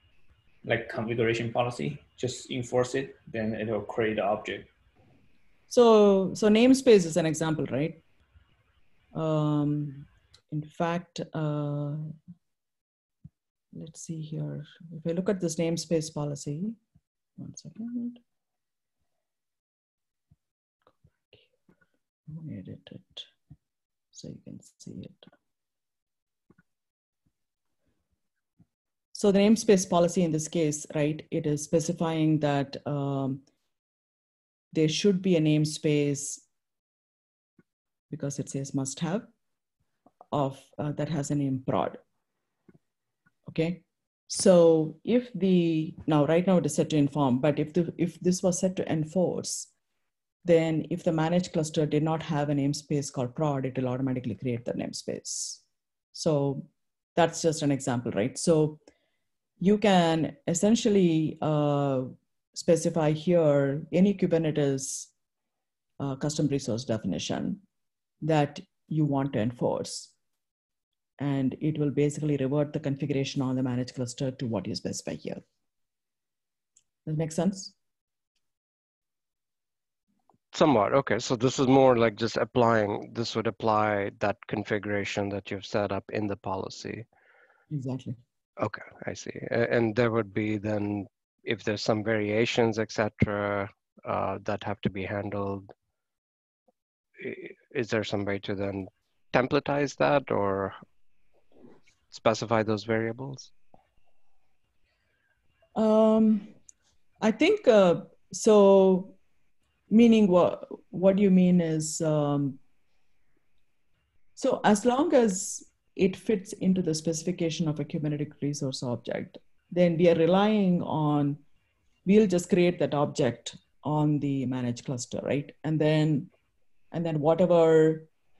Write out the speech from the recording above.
like configuration policy, just enforce it, then it will create the object. So, so namespace is an example, right? Um, in fact, uh, let's see here. If I look at this namespace policy, one second. Edit it so you can see it. So the namespace policy in this case, right, it is specifying that um, there should be a namespace because it says must have of uh, that has a name prod. Okay. So if the, now right now it is set to inform, but if, the, if this was set to enforce, then if the managed cluster did not have a namespace called prod, it will automatically create the namespace. So that's just an example, right? So you can essentially uh, specify here any Kubernetes uh, custom resource definition that you want to enforce. And it will basically revert the configuration on the managed cluster to what you specify here. Does that make sense? Somewhat, okay. So this is more like just applying, this would apply that configuration that you've set up in the policy. Exactly. Okay, I see. And there would be then if there's some variations, etc., uh, that have to be handled, is there some way to then templatize that or specify those variables? Um, I think uh, so. Meaning, what what do you mean is um, so as long as it fits into the specification of a Kubernetes resource object, then we are relying on, we'll just create that object on the managed cluster, right? And then, and then whatever